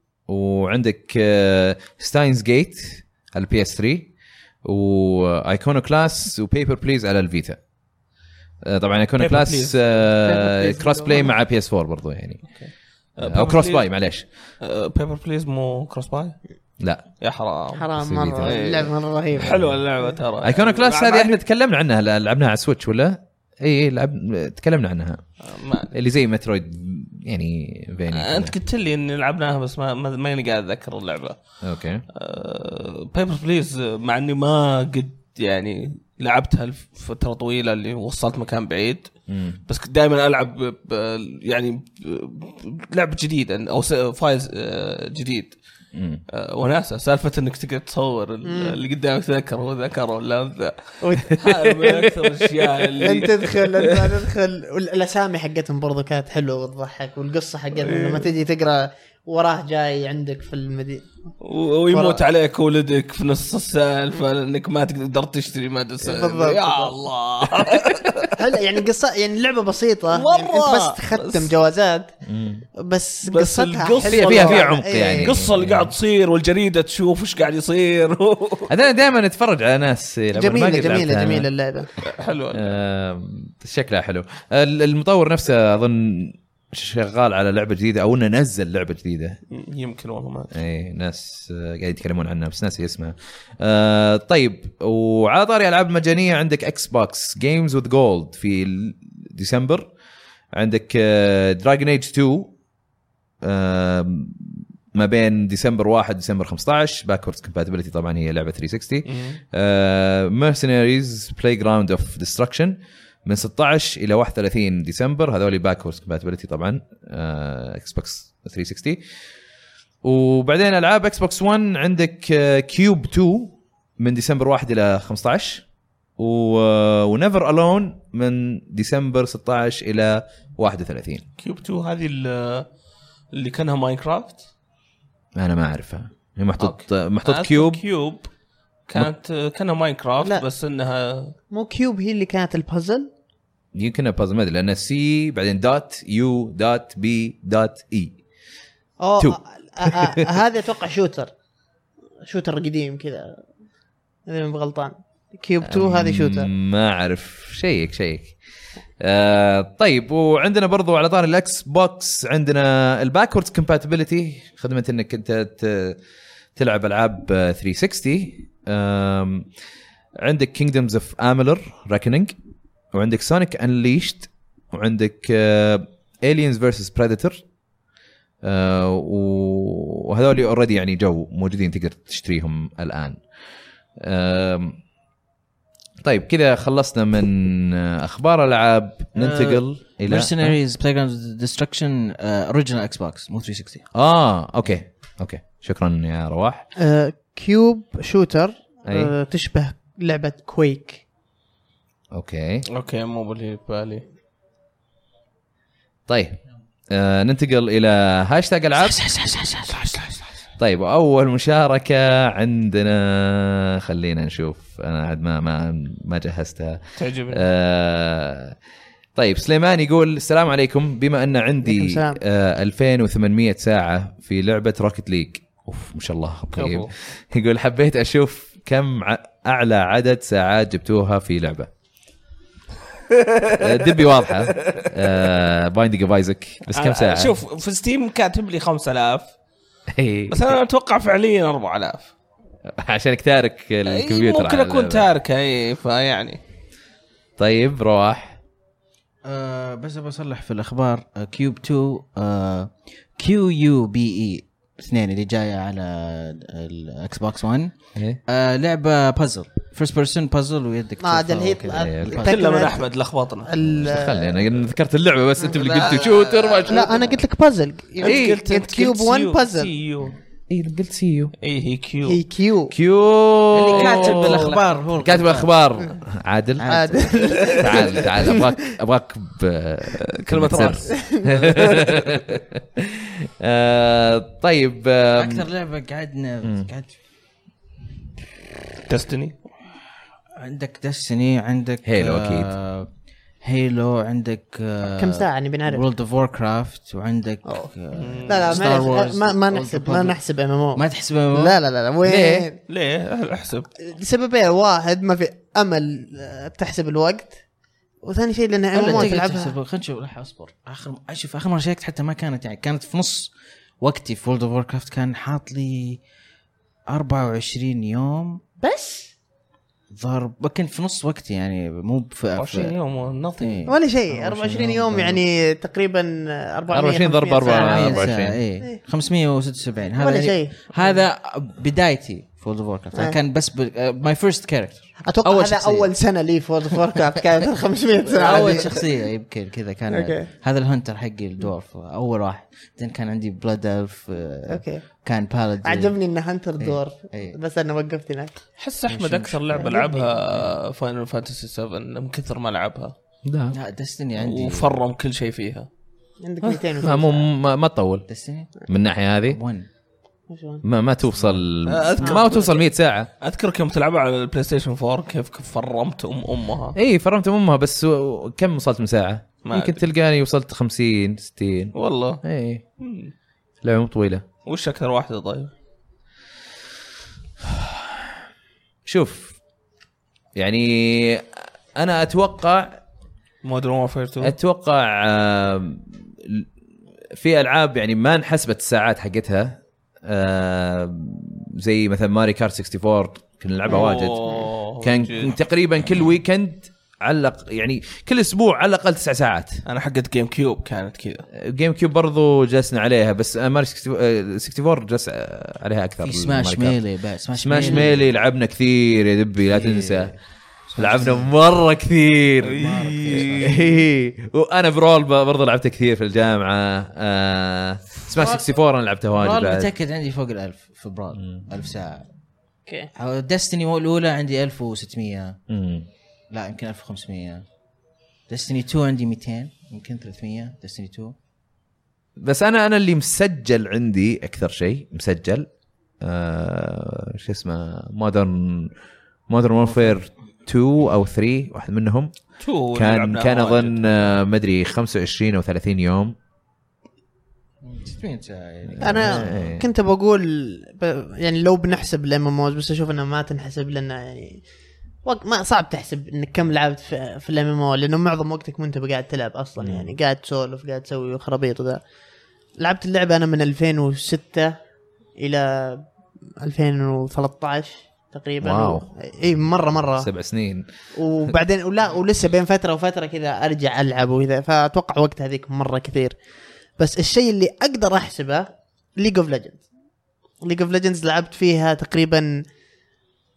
وعندك ستاينز جيت على البي اس 3 وايكونو كلاس وبيبر بليز على الفيتا آه، طبعا ايكونو Paper كلاس Please. Paper Please. كروس بلاي مع بي اس 4 برضو يعني آه، او Paper كروس Please. باي معليش بيبر بليز أه، مو كروس باي لا يا حرام حرام بس مره إيه. اللعبه مره رهيبه حلوه اللعبه ترى ايكونو كلاس يعني مع- مع- هذه احنا تكلمنا عنها لا، لعبناها على سويتش ولا؟ اي اي لعب تكلمنا عنها ما- اللي زي مترويد يعني فيني انت قلت لي اني لعبناها بس ما ما- ماني قاعد اتذكر اللعبه اوكي بيبر بليز آه، مع اني ما قد يعني لعبتها لفتره طويله اللي وصلت مكان بعيد مم. بس كنت دائما العب ب- ب- يعني ب- لعبه جديده او س- فايز آه، جديد مم. آه، وناسه سالفه انك تقدر تصور ال- اللي قدامك ذكر هو ذكر ولا انثى وت- هذا من اكثر الاشياء لن اللي تدخل لن ما تدخل والاسامي حقتهم برضو كانت حلوه وتضحك والقصه حقتهم لما تجي تقرا وراه جاي عندك في المدينه و- ويموت عليك ولدك في نص السالفه لانك ما تقدر تشتري مدرسه بالضبط. يا الله هلا يعني قصه يعني اللعبه بسيطه يعني انت مرة. بس تختم جوازات مم. بس, بس قصتها القصة حلوة. فيها- فيها عمق إيه. يعني. القصه اللي قاعد تصير والجريده تشوف ايش قاعد يصير انا دائما اتفرج على ناس يلعبون، ما جميله قد لعبتها جميله أنا. جميله اللعبه حلوه آم، شكلها حلو ال- المطور نفسه اظن شغال على لعبه جديده او انه نزل لعبه جديده يمكن والله ما اي ناس آه، قاعد يتكلمون عنها بس ناسي اسمها آه، طيب وعلى طاري العاب مجانيه عندك اكس بوكس جيمز وذ جولد في ال- ديسمبر عندك آه، دراجون ايج 2 آم، ما بين ديسمبر 1 ديسمبر 15 باكورد كومباتيبلتي طبعا هي لعبه 360 إيه. آه، ميرسينيريز بلاي جراوند اوف ديستركشن من 16 الى 31 ديسمبر هذول باكورد كومباتيبلتي طبعا اكس بوكس 360 وبعدين العاب آه، اكس بوكس 1 عندك كيوب 2 من ديسمبر 1 الى 15 و... ونيفر الون من ديسمبر 16 الى 31 كيوب 2 هذه ال- اللي كانها ماينكرافت انا ما اعرفها هي محطوط أوكي. محطوط أذكر كيوب كيوب كانت كانها ماينكرافت لا. بس انها مو كيوب هي اللي كانت البازل يمكن بازل ما ادري لان سي بعدين دوت يو دوت بي دوت اي اوه Two. آه، آه، آه، هذا اتوقع شوتر شوتر قديم كذا اذا ماني بغلطان كيوب 2 هذه شوتر ما اعرف شيك شيك آه طيب وعندنا برضو على طار الاكس بوكس عندنا الباكورد كومباتيبلتي خدمه انك انت ت- تلعب العاب آه، 360 آم، عندك كينجدمز اوف املر ريكننج وعندك سونيك انليشت وعندك آه، الينز فيرسس بريدتور آه، وهذول اوريدي يعني جو موجودين تقدر تشتريهم الان آم، طيب كذا خلصنا من آه، اخبار العاب ننتقل الى ميرسنريز بلاي جراوند ديستركشن اوريجنال اكس بوكس uh, مو 360 اه اوكي اوكي شكرا يا رواح آه، كيوب شوتر أي. آه، تشبه لعبه كويك اوكي اوكي مو باللي ببالي طيب آه ننتقل الى هاشتاج العاب طيب اول مشاركه عندنا خلينا نشوف انا عاد ما ما ما جهزتها تعجبني آه طيب سليمان يقول السلام عليكم بما ان عليكم عندي السلام. آه 2800 ساعه في لعبه روكت ليج اوف ما شاء الله طيب كفو. يقول حبيت اشوف كم ع- اعلى عدد ساعات جبتوها في لعبه آه، دبي آه، واضحه بايندينج اوف ايزك بس كم أنا- ساعه آه، شوف في ستيم كاتب لي 5000 إيه، بس انا اتوقع فعليا 4000 عشانك تارك إيه، الكمبيوتر ممكن على اكون اللعبة. تاركه اي فيعني طيب رواح آه بس ابغى اصلح في الاخبار آه كيوب 2 آه كيو يو بي اي E اثنين اللي جايه على الاكس بوكس 1 إيه. آه لعبه بازل فيرست بيرسون بازل ويدك ما تلفها عاد هي وكذا. كله من احمد لخبطنا خلي انا ذكرت اللعبه بس انت اللي قلت شوتر ما شوتر لا انا قلت لك بازل إيه، قلت قلت كيوب 1 بازل سيو اي قلت سي يو اي هي كيو هي كيو كيو اللي يعني كاتب الاخبار هو كاتب الاخبار عادل عاد. تعال تعال ابغاك ابغاك ب كلمة سر. رأس. آه، طيب آم، اكثر لعبه قعدنا قعدت دستني عندك دستني عندك هيلو آه، هيلو عندك آه، كم يعني ساعه نبي نعرف وورلد اوف وور كرافت وعندك أوه. آه، لا لا Star ما Wars. نحسب ما, ما Old نحسب ما Republic. نحسب ام ام او ما تحسب MMO؟ لا لا لا لا وين ليه؟ ليه احسب لسببين واحد ما في امل آه، تحسب الوقت وثاني شيء لان ام ام او ولا تقدر تلعبها تحسب خلينا نشوف لحظه اصبر اخر شوف اخر مره شيكت حتى ما كانت يعني كانت في نص وقتي في وورلد اوف وور كرافت كان حاط لي 24 يوم بس ضرب لكن في نص وقتي يعني مو في 20 يوم نظيف إيه. ولا شيء 24 24 يوم ضرب. يعني يعني تقريبا 24 ضرب 4 40 24. ساعة، إيه. 576 هذا ولا يعني- شيء. هذا بدايتي في وورلد اوف وور كرافت إيه. كان بس آه، ماي فيرست كاركتر اتوقع أول هذا شخصية. اول سنه لي في وورد اوف كانت 500 ساعه اول دي. شخصيه يمكن إيه، كذا كان أوكي. هذا الهنتر حقي الدورف اول واحد بعدين كان عندي بلاد الف اوكي كان بالادين عجبني ان هانتر دور إيه. بس انا وقفت هناك احس احمد اكثر لعبه لعبها فاينل فانتسي 7 من كثر ما لعبها لا لا دستني عندي وفرم كل شيء فيها عندك 200 ما مو ما, ما تطول دستني من الناحيه هذه 1 ما ما توصل أذكر. ما توصل 100 ساعه اذكرك يوم تلعبها على البلاي ستيشن 4 كيف كيف فرمت ام امها اي فرمت امها بس و- كم وصلت من ساعه؟ ما يمكن أدري. تلقاني وصلت 50 60 والله اي لعبه مو طويله وش اكثر واحده طيب؟ شوف يعني انا اتوقع مودرن وورفير 2 اتوقع آم، في العاب يعني ما انحسبت الساعات حقتها آم، زي مثلا ماري كارت 64 كنا نلعبها واجد أوه، كان جد. تقريبا كل ويكند علق يعني كل اسبوع على الاقل تسع ساعات انا حقت جيم كيوب كانت كذا جيم كيوب برضو جلسنا عليها بس آه، ماري 64 جلس عليها اكثر في ماري سماش كارت. ميلي بس سماش, سماش ميلي لعبنا كثير يا دبي لا إيه. تنسى لعبنا مره كثير إيه. وانا برول ب- برضه لعبته كثير في الجامعه آه سماش 64 انا لعبتها واجد برال بعد. متاكد عندي فوق الألف في برال 1000 ساعه اوكي دستني الاولى عندي 1600 مم. لا يمكن 1500 ديستني 2 عندي 200 يمكن 300 ديستني 2 بس انا انا اللي مسجل عندي اكثر شيء مسجل آه شو اسمه مودرن مودرن وورفير 2 او 3 واحد منهم تو كان لعبناها كان واجد. اظن آه، مدري 25 او 30 يوم 600 ساعة يعني انا إيه. كنت بقول ب... يعني لو بنحسب الام ام اوز بس اشوف انها ما تنحسب لان يعني وق... ما صعب تحسب انك كم لعبت في, في الام ام او لانه معظم وقتك ما انت قاعد تلعب اصلا يعني قاعد تسولف قاعد تسوي خرابيط ذا لعبت اللعبه انا من 2006 الى 2013 تقريبا واو. اي مره مره سبع سنين وبعدين ولا ولسه بين فتره وفتره كذا ارجع العب وكذا فاتوقع وقت هذيك مره كثير بس الشيء اللي اقدر احسبه ليج اوف ليجندز ليج اوف ليجندز لعبت فيها تقريبا